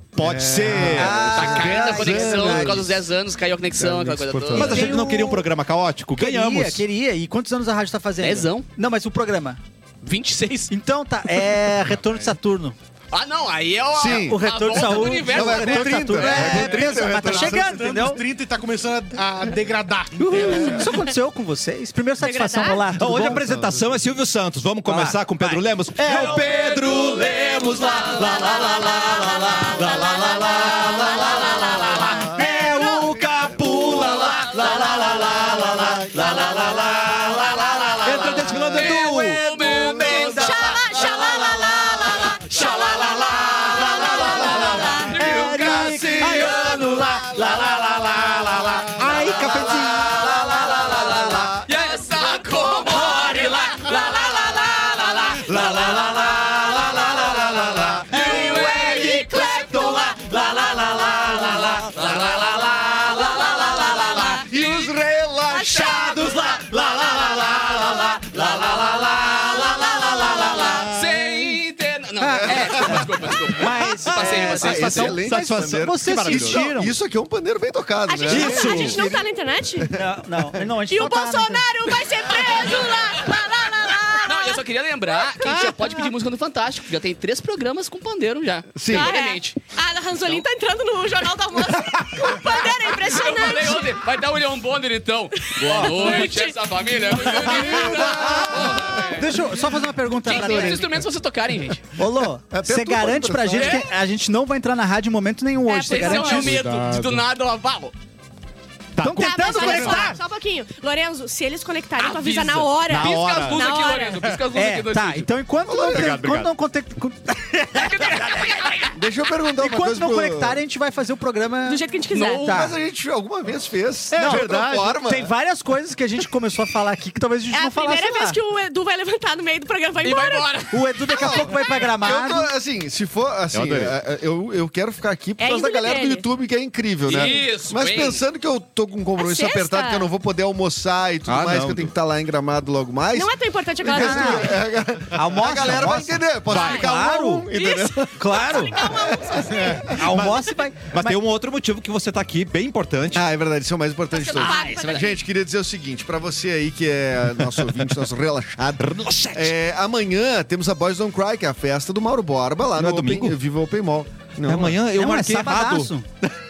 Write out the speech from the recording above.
Pode ser. Ah, Ah, Tá caindo a dez conexão anos. por causa dos 10 anos, caiu a conexão, aquela coisa toda. Mas a Tem gente não o- queria um programa caótico? Ganhamos. Queria, queria. E quantos anos a rádio tá fazendo? Dezão. Não, mas o programa. 26. Então tá, é Retorno de Saturno. Ah, não, aí é o, Sim. a, O Retorno a de volta do Saúde. universo. Não, é né? Retorno de 30, Saturno. é, É, 30, beleza, mas tá Retorno. chegando, entendeu? 30 e tá começando a, a degradar. Isso aconteceu com vocês? Primeiro, satisfação, Degradar? olá. Então, tudo hoje a bom? apresentação é Silvio Santos. Vamos começar com Pedro Lemos? É o Pedro Lemos lá, lá, lá, lá, lá, lá, lá, lá, lá, lá, lá, lá, lá, lá, lá, lá, lá. É o Capula lá, lá, lá, lá, lá, lá, lá, lá, lá, lá, lá, lá, lá, lá, lá. Entra desfilando, Edu. Xalá, xalá, lá, lá, lá, lá. Xalá, lá, lá, lá, lá, lá, lá, lá, lá. Eric Aiano lá, lá, lá, lá, lá, lá, lá. Ai, cafezinho. E essa comore lá, lá, lá, lá, lá, lá, lá. Lá, lá, lá, lá, lá, lá, lá, lá, lá, lá. E o Eric Clapton lá, Lá, lá, lá, lá, lá, lá. E os relaxados lá. Lá, lá, lá, lá, lá, lá. Lá, lá, lá, lá, lá, lá, lá, lá, lá, lá. sem ter... Não, é, desculpa, desculpa, desculpa. Mas, Passei, passei. é, Excelente. Satisfação. pandeiro. Vocês Que maravilhoso. assistiram? Isso aqui é um pandeiro bem tocado, A né? gente, Isso. a gente não tá na internet? Não, não, não, a gente E não o tá- Bolsonaro vai ser preso lá! Lá, lá, lá, lá, Não, lá. Tá, eu só queria lembrar que a gente já pode pedir música no Fantástico. Já tem três programas com pandeiro já. Sim. Ah, é. Independente. A Ranzolin tá entrando no Jornal do Almoço com o pandeiro, é Eu falei impressionante. ontem, vai dar o Leon Bonner então. Boa noite, essa família. Deixa eu só fazer uma pergunta Quem pra tem os Lorena. instrumentos pra vocês tocarem, gente? Olô, Até você tu garante pode pra gente prestar. que a gente não vai entrar na rádio em momento nenhum hoje, você pois Vocês é, garante? são meu garante medo. De do nada, ela fala. Estão Tá, mas tentando olha só, conectar! Só um pouquinho. Lorenzo, se eles conectarem, tu avisa Avisa. na hora. Na Pisca hora. as luzes Na aqui, hora. Lorenzo. Pisca as luzes É, aqui do tá, estúdio. então enquanto não, enquanto Obrigado, obrigado. não conecta- con- Deixa eu perguntar uma enquanto coisa não pro- conectarem, a gente vai fazer o programa... Do jeito que a gente quiser. Não, Mas tá. a gente alguma vez fez. É Forma. Tem várias coisas que a gente começou a falar aqui que talvez a gente É não a falasse primeira vez lá. que o Edu vai levantar no meio do programa e vai E vai embora. embora. O Edu daqui a pouco vai pra Eu Gramado. tô, assim, se for, assim, Eu adorei. eh, eu, eu, quero ficar aqui por É causa da ídolo galera do dele. YouTube, que é incrível, né? Isso, Mas bem. pensando que eu tô com um compromisso É sexta. apertado, que eu não vou poder almoçar e tudo Ah, mais, não, que eu tenho Du. que estar lá em Gramado logo mais. Não é tão importante aquela vez, não. Almoça, a galera almoça. vai entender. Posso Vai, explicar claro. um, a um, entendeu? Claro. Almoça e vai. Mas tem um outro motivo que você tá aqui, bem importante. Ah, é verdade, isso é o mais importante de todos. Ah, isso é verdade. Gente, queria dizer o seguinte, pra você aí que é nosso ouvinte, nosso relaxado. Relaxado. é, amanhã temos a Boys Don't Cry, que é a festa do Mauro Borba lá Não no é domingo? Open, Viva Open Mall. Não, É Amanhã eu Não, marquei é sabadaço. errado.